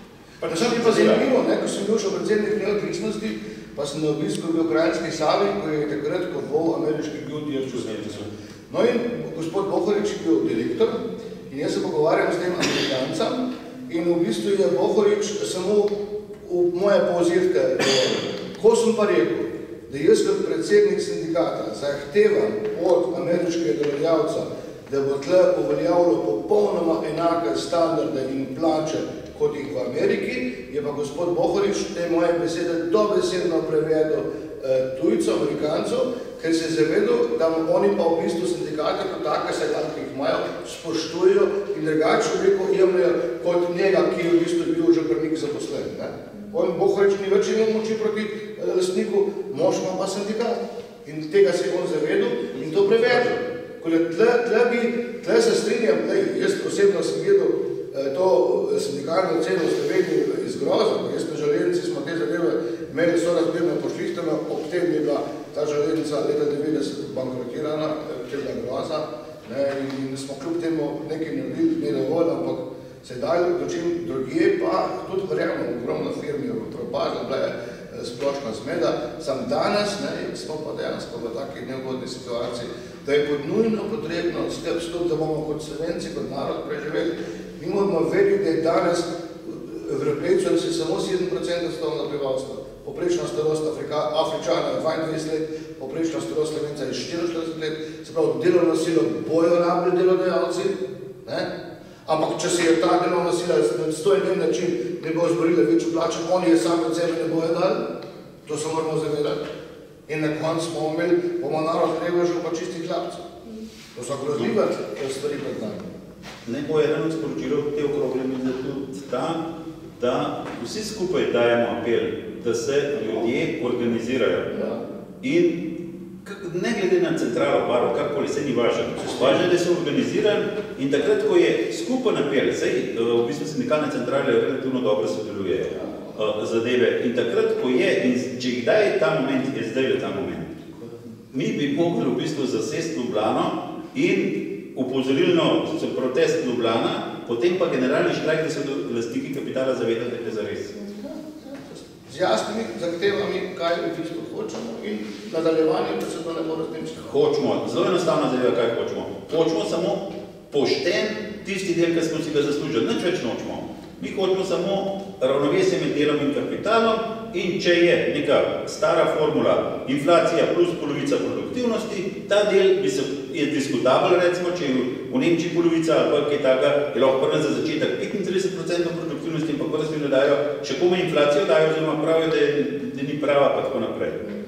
Pa da sem pa zanimivo, ne, ko sem bil še predsednik neodvisnosti, pa sem na obisku bil Krajinski Savi, ko je takrat kot vol ameriški bil diačusnic. No in gospod Bohorič je bil direktor in jaz se pogovarjam s tem amerikancem in v bistvu je Bohorič samo v moje povzetke, ko sem pa rekel, da jaz kot predsednik sindikata zahtevam od ameriškega delodajalca, da bo tle uveljavilo popolnoma enake standarde in plače kot jih v Ameriki, je pa gospod Bohorič te moje besede dobesedno prevedel eh, tujcev, amerikancov, ker se je zavedal, da oni pa v bistvu sindikate kot take tam, ki jih imajo, spoštujejo in drugače rekel jemljajo kot njega, ki je v bistvu bil že prnik zaposlen. Ne? On Bohorič ni več imel moči proti eh, lastniku, mož ima pa sindikat. In tega se je on zavedal in to prevedel. Tle, tle, bi, tle se strinjam, tle, jaz osebno sem eh, to sindikalno ceno v Sloveniji iz groza, jaz na želenici smo te zadeve imeli so razbirno pošlihteno, ob tem je bila ta železnica leta 90 bankrotirana, tega groza, ne, in smo kljub temu nekaj naredili, ne dovolj, ampak se dali dočim drugje, pa tudi verjamo, ogromno firmi propadla, bila je eh, splošna zmeda, sam danes, ne, smo pa dejansko v taki neugodni situaciji, da je pod nujno potrebno step stop, da bomo kot slovenci, kot narod preživeli. Moramo vedeti, da je danes Evropejcev si samo 7% stavno prebivalstva poprečna starost Afrika, Afričana je 22 let, poprečna starost Slovenca je 44 let, se pravi, delovno silo bojo rabili delodajalci, ne? ampak če se je ta delovna sila na stoj en način ne bo zborila večjo plačo, oni je sami od sebe ne bojo dali, to se moramo zavedati. In na konc smo imeli, bomo narod revežil pa čistih hlapcev. To so grozljive stvari pred nami. Ne bo eden od sporočilov te okrogle mi tudi ta, da vsi skupaj dajemo apel, da se ljudje organizirajo. In ne glede na centralo, baro, karkoli se ni važno. Važno je, da se organiziran in takrat, ko je skupen apel, sej eh, v bistvu sindikalne centrale relativno dobro sodelujejo eh, zadeve. In takrat, ko je, in če kdaj je ta moment, je zdaj ta moment. Mi bi mogli v bistvu zasest Ljubljano in upozorilno protest Ljubljana, potem pa generalni štrajk, da se lastniki kapitala zavedajo, da je za res z jasnimi zahtevami, kaj v bistvu hočemo in nadaljevanje, da se to ne bo razničilo. Hočemo, zelo enostavno zadeva, kaj hočemo. Hočemo samo pošten tisti del, ki smo si ga zaslužili. Nič več nočemo. Mi hočemo samo ravnovesje med delom in kapitalom in če je neka stara formula inflacija plus polovica produktivnosti, ta del bi se, je diskutabel, recimo, če je v Nemčiji polovica ali pa kaj taka, je lahko prven za začetek 35% produktivnosti in pa ko razvino dajo, še kome inflacijo dajo, oziroma pravijo, da, je, da ni prava, pa tako naprej.